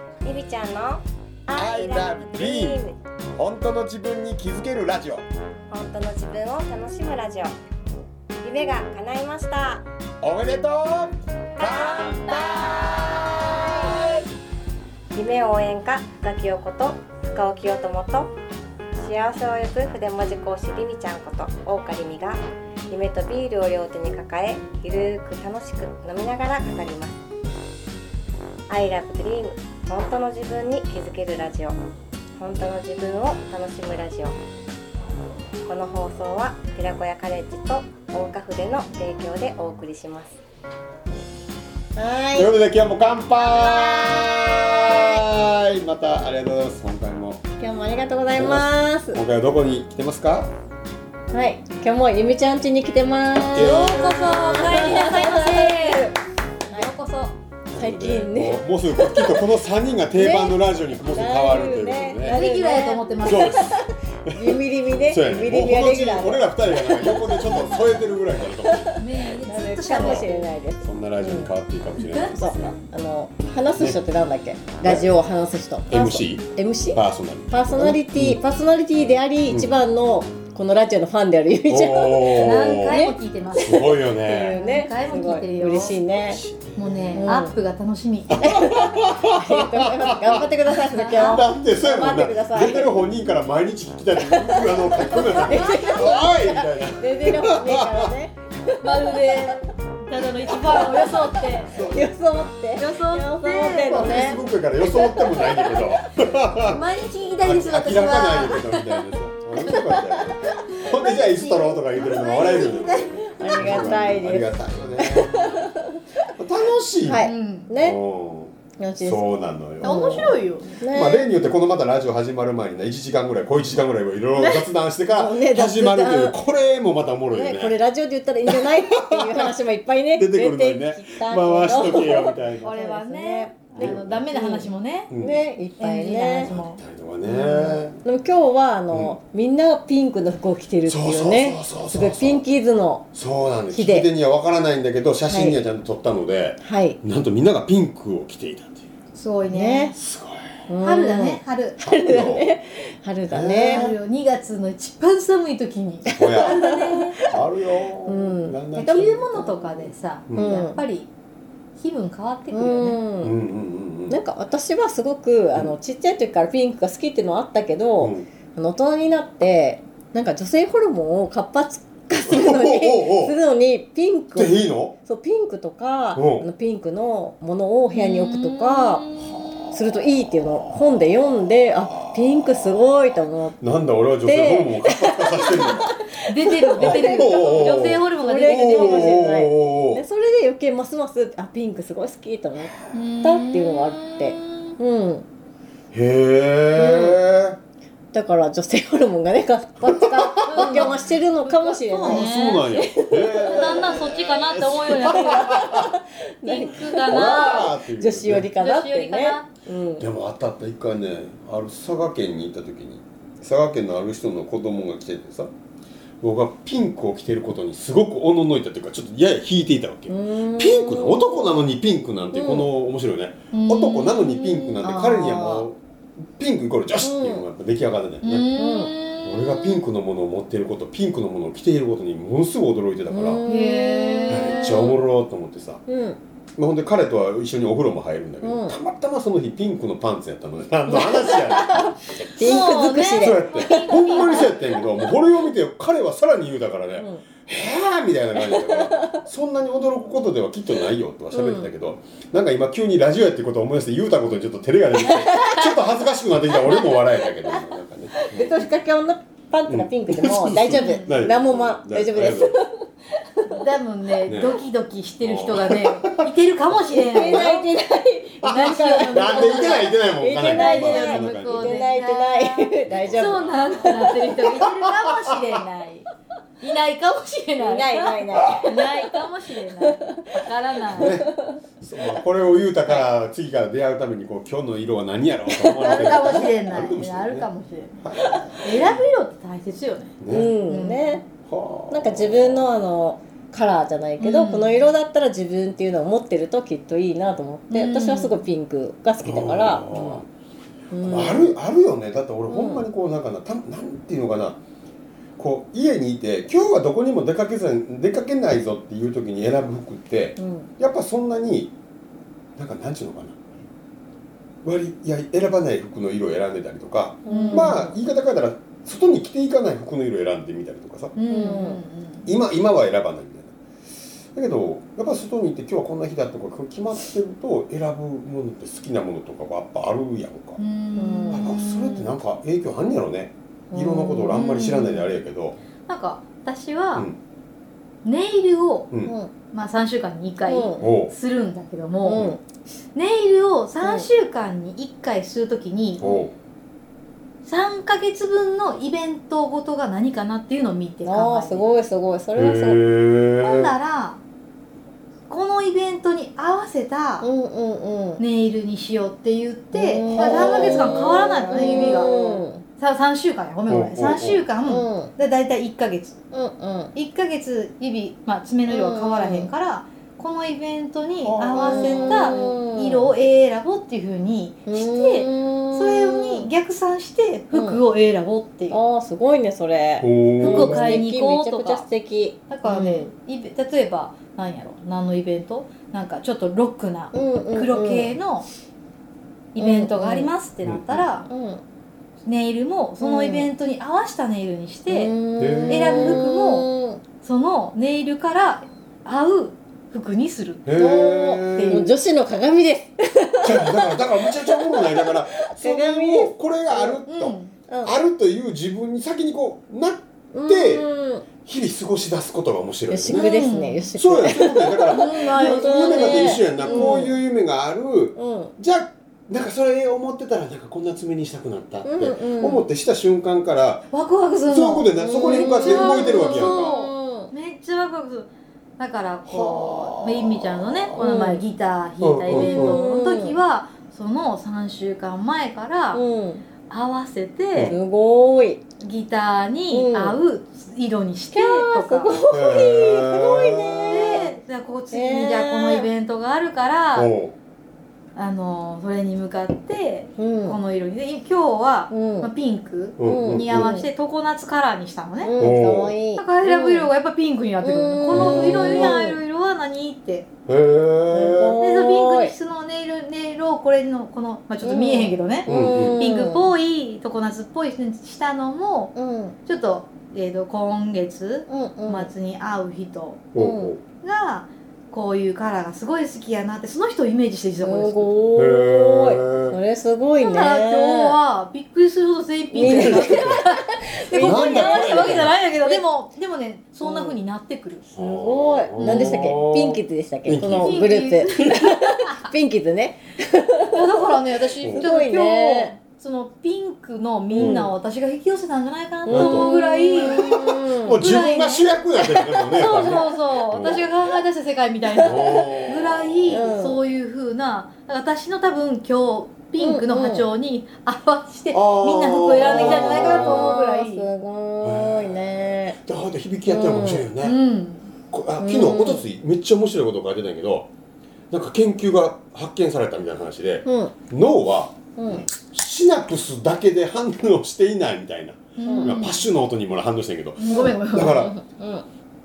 ゆりちゃんの I love dream 本当の自分に気づけるラジオ本当の自分を楽しむラジオ夢が叶いましたおめでとう乾杯夢応援歌深木陽子と深尾清友と幸せを呼ぶ筆文字講師りみちゃんこと大岡りみが夢とビールを両手に抱えゆるーく楽しく飲みながら語ります I love dream 本当の自分に気づけるラジオ本当の自分を楽しむラジオこの放送は寺子屋カレッジと大岡筆の提供でお送りしますということで今日も乾杯またありがとうございます今回も今日もありがとうございます。今回はどこに来てますかはい、今日もゆみちゃん家に来てます。ようこそお帰りなさいませ。ようこそ最近ねもうもうすぐきっとこの三人が定番のラジオにもうすぐ変わるということでねねレギュラーやと思ってます。そうですゆみりみね、そうやゆみりみねはもうこのうレ ギちュラー俺で。ら二人がなんか横でちょっと添えてるぐらいになると思うねえ、ずっとしゃかべもっしてれないです。そんなラジオに変わっていいかもしれないですそうね、あの話す人ってなんだっけ？ラジオを話す人。 MC MC？パーソナル パーソナリティ、パーソナリティであり、一番のこのラジオのファンであるゆみちゃんっお何ー回も聞いてます。すごいよていねうね、何す回もご聞いてるいよ嬉しいね。もうね、 うんアップが楽しみ。ありがとうございます頑張ってください鈴木を。だってそうやもん待ってくだなさい出てる本人から毎日聞きたいってあの書き込めたのおいみたいな 全然良くねえから ね。まるで、ただの一番を装って。 予想って。予想っっててんのフェイスねブ。ックから装ってもないんだけど毎日聞きたいです明私らかないんはだけどみたいなさ面白かったよねほんでじゃあ椅子取ろうとか言ってるのも笑えるよねありがたいありでがたいよね楽しいはういんす。ね。う楽しいんです。そうなのよ面白いよねまあ、例によってこのまたラジオ始まる前にね1時間ぐらい小1時間ぐらいいろいろ雑談してかねら始まるという雑これもまたおもろいよねね、これラジオで言ったらいいんじゃないっていう話もいっぱい ね出てくるのにね出てきたけど回しとけよみたいなこ。れはねそうですねあのダメな話もね、うんねいっぱい NG なね話もみたいのがね、でも今日はあの、みんなピンクの服を着てるっていうねそうそうそうそうそうすごいピンキーズのそうなんです火聞きで手には分からないんだけど写真にはちゃんと撮ったので、はいなんとみんながピンクを着ていたっていうすごいねねすごいうん春だね春春だね春だね春よ2月の一番寒い時にほやあるよ、うんだんだん着るものとかでさ、うんやっぱり気分変わってくうるよね、うんうんんうんうんなんか私はすごくあのちっちゃい時からピンクが好きっていうのはあったけど、うんあの大人になってなんか女性ホルモンを活発化するのにおうおうおうするのにピンクをでいいのそうピンクとかあうんのピンクのものを部屋に置くとかするといいっていうのを本で読んであピンクすごいと思ってなんだ俺は女性ホルモンを活発化させてるのか出て る出てるおー女性ホルモンが出てくるかもしれないおーおーおーおーでそれで余計ますますあピンクすごい好きと思ってっていうのがあってうんへえ、だから女性ホルモンがね活発化うん発狂はしてるのかもしれあなあい、ねそうなんやへだえんだんそっちかなって思うようになって るピンクかな女子寄りかなって女子寄りねかうんでもあったあった一回ねある佐賀県に行った時に佐賀県のある人の子供が来ててさ僕はピンクを着てることにすごくおののいたというかちょっとやや引いていたわけうーんピンクの男なのにピンクなんてうんこの面白いね、うん男なのにピンクなんてうん彼にはもうピンクイコール女子っていうのがやっぱ出来上がってたよね、ん俺がピンクのものを持っていることピンクのものを着ていることにものすごい驚いてたから、うんへーめっちゃおもろーと思ってさうんまあ、ほんで彼とは一緒にお風呂も入るんだけど、うんたまたまその日ピンクのパンツやったのね何の話やピンク尽くねしんそうでやってほんまにそうやってんけどもうこれを見て彼はさらに言うだからね「うへんえ」みたいな感じだからそんなに驚くことではきっとないよとは喋ってたけど、なんか今急にラジオやってことを思い出して言うたことにちょっと照れが出てきてちょっと恥ずかしくなってきた俺も笑えたけどなんかでねとりかけ女パンツがピンクでうんそうそうそもう大丈夫ない何もま大丈夫です多分ねねドキドキしてる人がねいてるかもしれない泣いてない何しようなんでいてないいてないもんかいてないまあそんな感じ向こう出ない出ない大丈そう夫なんてなってる人がいてるかもしれない いないかもしれないいないいないいないいないかもしれないわからない、そうまあこれを言うたから次から出会うためにこう今日の色は何やろうと思わあれるてかもしれなあるかもしれいないあるかもしれない選ぶ色って大切よねうんねはあなんか自分のあのカラーじゃないけど、うんこの色だったら自分っていうのを持ってるときっといいなと思って、うん私はすごいピンクが好きだから、あうんーあるあるよねだって俺ほんまにこうなんかなたなんていうのかなこう家にいて今日はどこにも出かけず出かけないぞっていう時に選ぶ服ってうんやっぱそんなになんかなんちゅうのかな割いや選ばない服の色を選んでたりとか、うんまあ言い方変えたら外に着ていかない服の色を選んでみたりとかさうんうん今今は選ばないみたいなだけどやっぱ外に行って今日はこんな日だとか決まってると選ぶものって好きなものとかがやっぱあるやんか、うんうんあなんかそれってなんか影響あんねやろねうん色のこと俺あんまり知らないであれやけど、なんか私うはんネイルを、うんまあ、3週間に2回うんおうするんだけどうも、んネイルを3週間に1回するときにおう3ヶ月分のイベントごとが何かなっていうのを見てあ考あえすてごいすごいそれはすごいほんなへらこのイベントに合わせたうんうんうんネイルにしようって言って、うんまあ、3ヶ月間変わらないのね指がうんさ3週間やごめんごめんおうおうおう3週う間んで大体1ヶ月うんうん1ヶ月指、まあ、爪の色は変わらへんから、このイベントに合わせた色を選ぼうっていうふうにして、それに逆算して服を選ぼうっていう、ああすごいねそれえお服をお買いに行こうとめかちゃくちゃ素敵だからね、イベ例えば何やろ何のイベントなんかちょっとロックな黒系のイベントがありますってなったら、ネイルもそのイベントに合わせたネイルにして、選ぶ服もそのネイルから合う服にする。へっていえう女子の鏡ですだからだからめちゃくちゃおもろないだ からそれ鏡ですをこれがあるうと、んあるという自分に先にこうなうんでうん日々過ごし出すことが面白いよよしねくですねよしくそうやそうやだから本当だね夢なんて一緒やんな、うんこういう夢があるうんじゃあなんかそれ思ってたらなんかこんな爪にしたくなったってうんうん思ってした瞬間から、ワクワクするのそういうことでなそこに向かって動いてるわけやんか。かめっちゃワクワクするだからはこあうりみちゃんのねこの前ギター弾いたイベントの時はその3週間前からうん合わせてすごいギターに合う色にしてとすかごいへーすごいねでじゃあこう次にじゃあこのイベントがあるからおうあのそれに向かってうんこの色にで今日はうんまあピンクうんうんうんに合わせて常夏カラーにしたのねうんかわいいだから選ぶ色がやっぱピンクになってくるうんのこの色に合う色は何ってへーでそのピンクにすそのネイルネイルをこれのこの、まあ、ちょっと見えへんけどね、ごいうんピンクっぽい常夏っぽいしたのもうんちょっと,、えー、と今月うんうん末に会う人おうがこういうカラーがすごい好きやなってその人をイメージして実すはこれでする。おうごへいーそれすごいだねから今日はびっくりするほど全員ピンクになってるでここに合わせるわけじゃないんだけどでもでもねそんな風になってくる。すごい何でしたっけピンキッズでしたっピけンキこッのズグループピンキッズねいやだからね私ちょっとすご今い日、ねそのピンクのみんなを私が引き寄せたんじゃないかなうんと思うぐらい、うんもう自分が主役になってるけどねそうやっそうそううん私が考え出した世界みたいなぱりぐねらい、うんそういうふうな私の多分今日ピンクの波長に合わせて、あーみんな服を選んできたんじゃないかなと思うぐらい。すごいねだから響きやってるかもしれんよね、うん、こあうん昨日おとついめっちゃ面白いこと書いてたんやけどなんか研究が発見されたみたいな話でうん脳はうんシナプスだけで反応していないみたいな、うん今パッシュの音にも反応してんけどごめんごめんだからうん